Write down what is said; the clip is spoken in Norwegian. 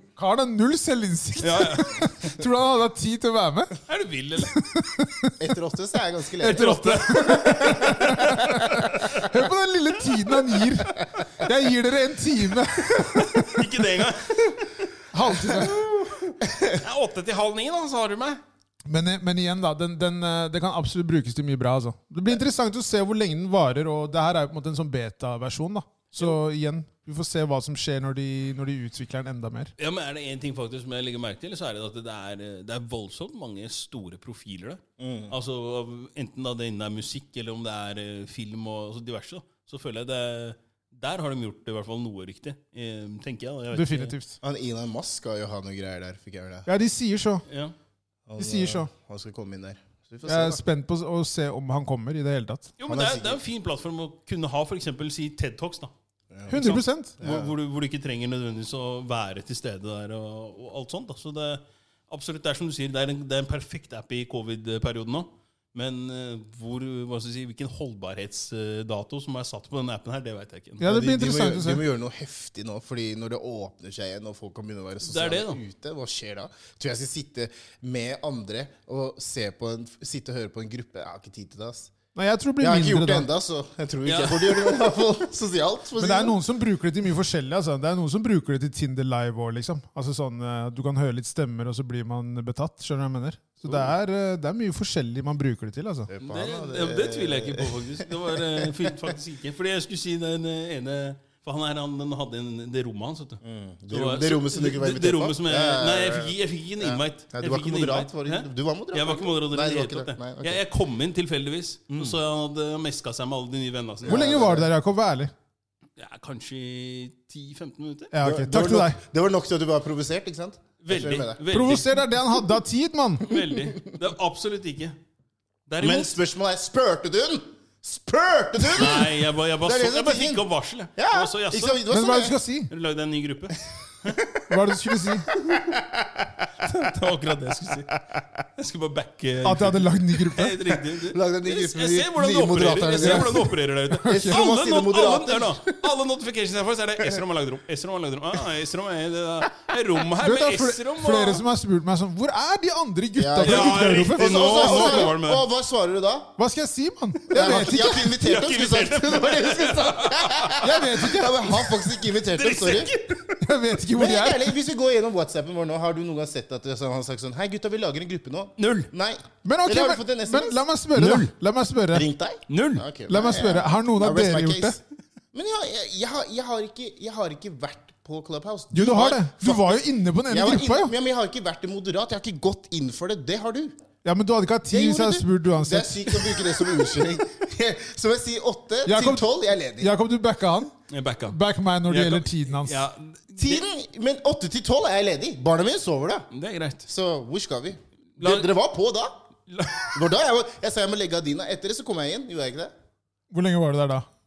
Karen har null selvinnsikt. Ja, ja. Tror du han hadde hatt tid til å være med? Er du vill, eller? Etter åtte så er jeg ganske ledig. Etter åtte. Hør på den lille tiden han gir. Jeg gir dere en time. Ikke det engang. Halvtime. Det er åtte til halv ni, da, så har du meg. Men, eh, men igjen, da. Den, den, eh, det kan absolutt brukes til mye bra. Altså. Det blir interessant å se hvor lenge den varer. Og det her er jo på en måte en sånn beta-versjon. da. Så igjen, vi får se hva som skjer når de, når de utvikler den enda mer. Ja, men Er det én ting faktisk som jeg legger merke til, så er det at det er, det er voldsomt mange store profiler der. Altså, av- Enten da det innen er musikk, eller om det er eh, film og altså diverse. da. Så føler jeg det Der har de gjort i hvert fall noe riktig, eh, tenker jeg. da. jeg vet ikke. Definitivt. Han Elon Musk skal jo ha noe greier der. fikk jeg høre det. Ja, de sier så. Ja. Han, De sier så. eh, Han skal komme inn der. Så vi får se, Jeg er da. spent på å se om han kommer i det hele tatt. Jo, men Han det er er, det er en fin plattform å kunne ha f.eks. si TED Talks. da. 100 Hvor, hvor, du, hvor du ikke trenger nødvendigvis å være til stede der og, og alt sånt. Da. Så det, absolutt, det er som du sier, det er en, det er en perfekt app i covid-perioden nå. Men eh, hvor, hva skal jeg si, hvilken holdbarhetsdato som er satt på denne appen, her, det vet jeg ikke. Ja, det De- blir de, må interessant gjøre, å de se. må gjøre noe heftig nå, Fordi når det åpner seg igjen og folk kan begynne å være er sosiale det, ute, hva skjer da? Tror jeg skal sitte med andre og se på en, sitte og høre på en gruppe. Jeg har ikke tid til det. ass. Nei, jeg tror det Jeg blir har ikke mindre gjort det da. ennå, så jeg tror ikke Ja. jeg burde gjøre det. i hvert fall Sosialt. for å Men si det er det. noen som bruker det til mye forskjellig. Altså. Det er noen som bruker det til Tinder live òg, liksom. Altså sånn, eh, du kan høre litt stemmer, og så blir man betatt. Skjønner du hva jeg mener? Så det er, eh, det er mye forskjellig man bruker det til, altså. Faen, Det, da, det, det tviler jeg ikke på, faktisk. Det var eh, fint faktisk ikke. Fordi jeg skulle si den eh, ene For han her, han, han hadde en, det rommet hans, vet du. Mm. Det, rom, det rommet som du ikke var det- det invitert rommet som jeg, Ja, ja, ja, Nei, jeg ja. fikk, jeg fikk ikke en invite. Nei, Jeg du var fikk ikke en moderat, invite. var du ikke? Hæ? Du var Jeg moderat, var var ikke du? moderat. i det Nei, du var hele ikke tatt, det. Nei, ok. Mm. jeg, jeg kom inn tilfeldigvis, så han hadde meska seg med alle de nye vennene sine. Hvor lenge var du der, Jakob? Vær ærlig. Ja, kanskje i 10-15 minutter. Ja, Det ok. var- Takk det til var deg. nok- Det var nok til at du var provosert, ikke sant? Jeg skjønner Veldig. med deg. veldig, Provoser er det han hadde av tid, mann! veldig. Det er absolutt ikke. Men Derimot spørsmålet er spurte du den? Spurte du den?! Nei, jeg bare, jeg bare, Det så, er det jeg som er bare tingen. fikk opp varsel. jeg. Ja, Jeg var så, ikke jaså, sant? Det var Men hva sånn er det du det- skal si? har du lagd en ny gruppe? Hva er det du skulle si? Det var akkurat det jeg skulle si. Jeg skulle bare backe At jeg hadde lagd ny gruppe? Helt riktig. Lagde en ny Jeg- gruppe Jeg med ser hvordan nye du opererer moderater. Jeg ser hvordan du opererer der ute. Esrom har Alle, sine not alle, moderater. hør nå. alle notifications jeg får, så er det Esrom har lagd rom. Esrom har lagd rom. Ah, Esrom er i det der- det er rom her Du vet, det med er fl- Esrom og flere som har spurt meg sånn Hvor er de andre gutta Ja, fra ja, gutterommet? riktig. Og så- og så- Nå- og så- nå kommer han med. Og hva svarer du da? sånn, Hva skal jeg si, mann? Jeg Jeg har, vet ikke- ikke. jeg har ikke invitert Jeg har dem, ikke skulle sagt. Det var det du skulle sagt. Jeg vet ikke, Jeg har faktisk ikke invitert dem, sorry. Drittsekker. jeg vet ikke Men hvor de helt er. ærlig, hvis vi går gjennom WhatsAppen vår nå, har du noen gang sett at det er sånn- han har sagt sånn Hei, gutta, vi lager en gruppe nå. Null. Nei. Men, ok, Eller har du fått en men, SMS? men la meg spørre, da. Null. La meg spørre. Ringt deg? Null. Ja, ok, La nei, meg spørre, jeg- har noen av I rest dere my gjort case. Men jeg, jeg, jeg, har, jeg, har ikke, jeg har ikke vært på Clubhouse. Jo, du har det. Du Fuck, var jo inne på den jeg ene var gruppa, inn- jo. Ja, men jeg har ikke vært i moderat. Jeg har ikke gått inn for det. Det har du. Ja, Men du hadde ikke hatt Det tid hvis jeg gjorde hadde spurt Det er uansett. sykt å bruke det som unnskyldning. som jeg sier, åtte Jakob- til tolv, jeg er ledig. Jakob, du backa han. Jeg backa. Back meg når det Jeg gjelder kan- tiden hans. Ja, det, Tiden, men åtte til tolv er jeg ledig. Barna mine sover da. det er greit. Så hvor skal vi? La- Dere, dere var på da. La- Det var da jeg, var, jeg sa jeg må legge Adina. Etter det så kom jeg inn. Gjorde jeg ikke det? Hvor lenge var du der da?